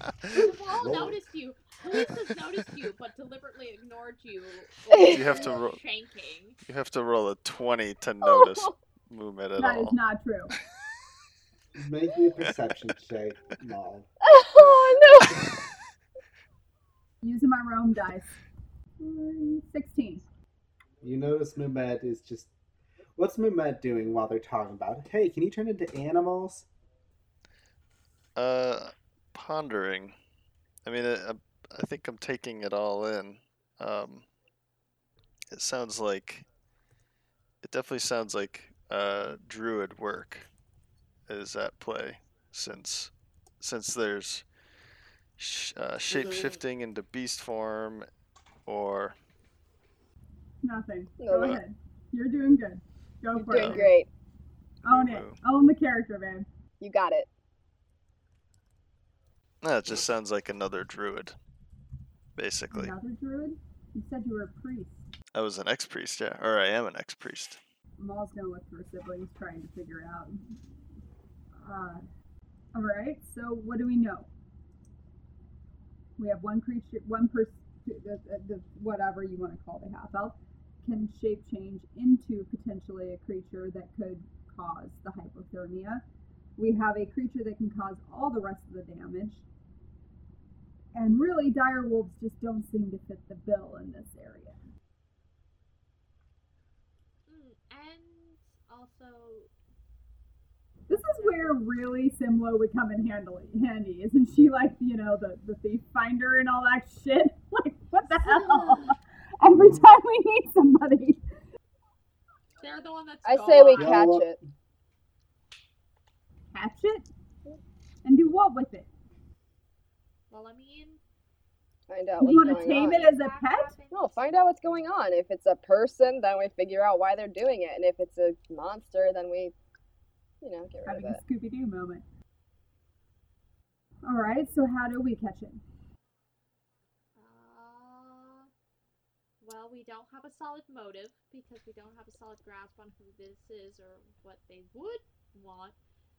We've all Roll. noticed you. Police has noticed you, but deliberately ignored you. You have to ro- Shanking. You have to roll a 20 Oh. to notice Mumed at That is all. not true. Make me a perception check, Maul. oh no! Using my Rome dice. Mm, 16. You notice Mehmet is just. What's Mehmet doing while they're talking about it? Hey, can you turn into animals? Uh, pondering. I mean, I, I- I think I'm taking it all in. Um, it sounds like it definitely sounds like uh, druid work is at play since since there's sh- uh, shape shifting into beast form or Nothing. No, Go no. ahead. You're doing good. Go You're for it. doing great. Own it. Woo. Own the character, man. You got it. no, it just sounds like another druid, basically. Another druid? You said you were a priest. I was an ex priest, yeah, or I am an ex priest. Maul's gonna look for her siblings trying to figure out. Uh, Alright, so what do we know? We have one creature, one person, the, the, the, whatever you want to call the half elf, can shape change into potentially a creature that could cause the hypothermia. We have a creature that can cause all the rest of the damage. And really, dire wolves just don't seem to fit the bill in this area. Mm, and also, This is where really Simlo would come in handily, handy. Isn't she like, you know, the, the thief finder and all that shit? Like, what the hell? every time we need somebody. They're the one that's. I say we gone. Yeah, catch well- it. Catch it and do what with it? Well, I mean, Find out You what's wanna going tame on. it as a that pet? happened. No, find out what's going on. If it's a person, then we figure out why they're doing it, and if it's a monster, then we, you know, get rid Having of it. a Scooby Doo moment. All right, so how do we catch it? Uh, well, we don't have a solid motive because we don't have a solid grasp on who this is or what they would want,